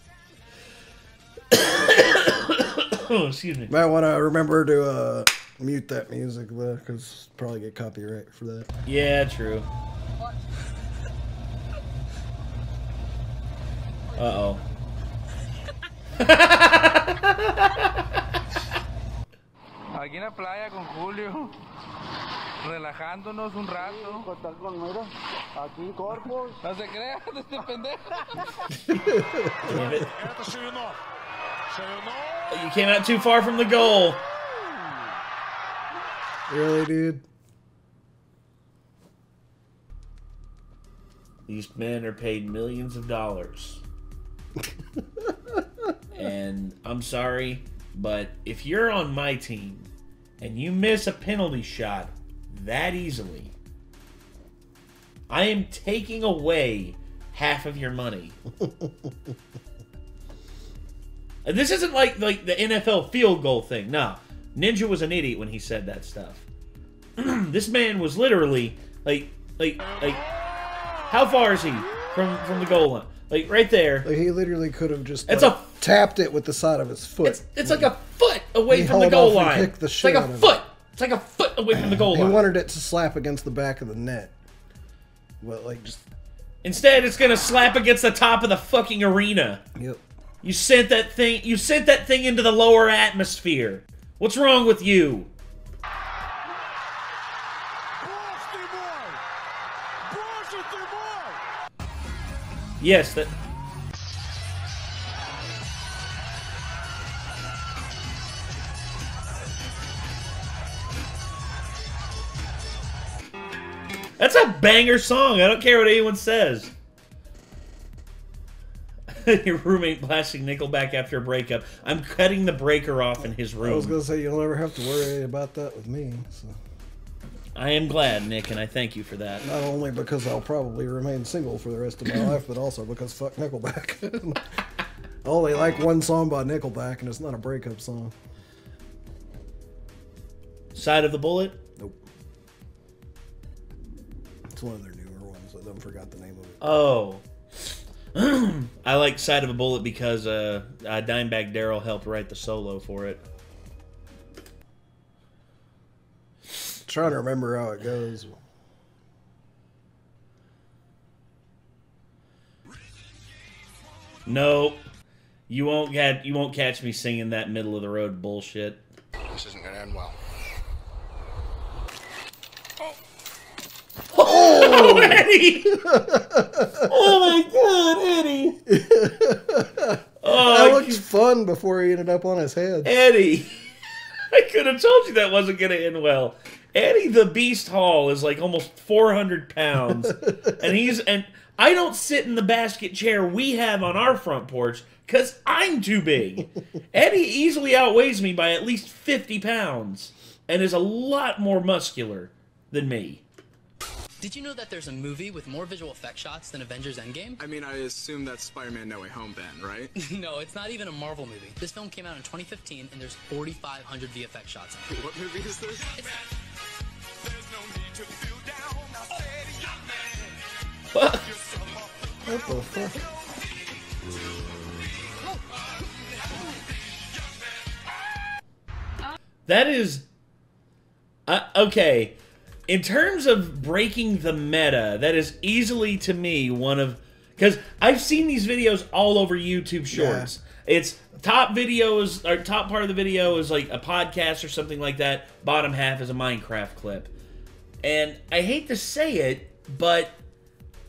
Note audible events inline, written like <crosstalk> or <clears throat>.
oh, <coughs> excuse me. Might want to remember to uh, mute that music though, because probably get copyright for that. Yeah, true. Uh oh. Aquí en la playa con Julio, relajándonos un rato. Aquí, Corpus. No se crea, <laughs> este pendejo. You came out too far from the goal. Really, dude? These men are paid millions of dollars. <laughs> and I'm sorry, but if you're on my team and you miss a penalty shot that easily, I am taking away half of your money. <laughs> And this isn't like like the NFL field goal thing. No. Ninja was an idiot when he said that stuff. <clears throat> this man was literally like like like how far is he from from the goal line? Like right there. Like he literally could have just It's like, a- tapped it with the side of his foot. It's like a foot away from the goal line. kicked the It's like a foot. It's like a foot away from the goal he wanted it to slap against the back of the net. But like just Instead, it's gonna slap against the top of the fucking arena. Yep. You sent that thing. You sent that thing into the lower atmosphere. What's wrong with you? Yes, that. That's a banger song. I don't care what anyone says. <laughs> Your roommate blasting Nickelback after a breakup. I'm cutting the breaker off in his room. I was gonna say you'll never have to worry about that with me. So. I am glad, Nick, and I thank you for that. Not only because I'll probably remain single for the rest of my <clears throat> life, but also because fuck Nickelback. I <laughs> only like one song by Nickelback, and it's not a breakup song. Side of the bullet? Nope. It's one of their newer ones. I don't forgot the name of it. Oh. <clears throat> I like Side of a Bullet because uh, uh, Dimebag Darrell helped write the solo for it. trying to remember how it goes. No, you won't get you won't catch me singing that middle of the road bullshit. This isn't gonna end well. Oh, Eddie! <laughs> oh my god, Eddie! Oh, that I looks fun before he ended up on his head. Eddie, <laughs> I could have told you that wasn't going to end well. Eddie the Beast Hall is like almost 400 pounds, <laughs> and he's and I don't sit in the basket chair we have on our front porch because I'm too big. Eddie easily outweighs me by at least 50 pounds, and is a lot more muscular than me. Did you know that there's a movie with more visual effect shots than Avengers Endgame? I mean, I assume that's Spider-Man No Way Home then, right? <laughs> no, it's not even a Marvel movie. This film came out in 2015 and there's 4,500 VFX shots. What movie is this? What? What the fuck? That is uh, okay. In terms of breaking the meta, that is easily to me one of because I've seen these videos all over YouTube Shorts. It's top videos or top part of the video is like a podcast or something like that. Bottom half is a Minecraft clip, and I hate to say it, but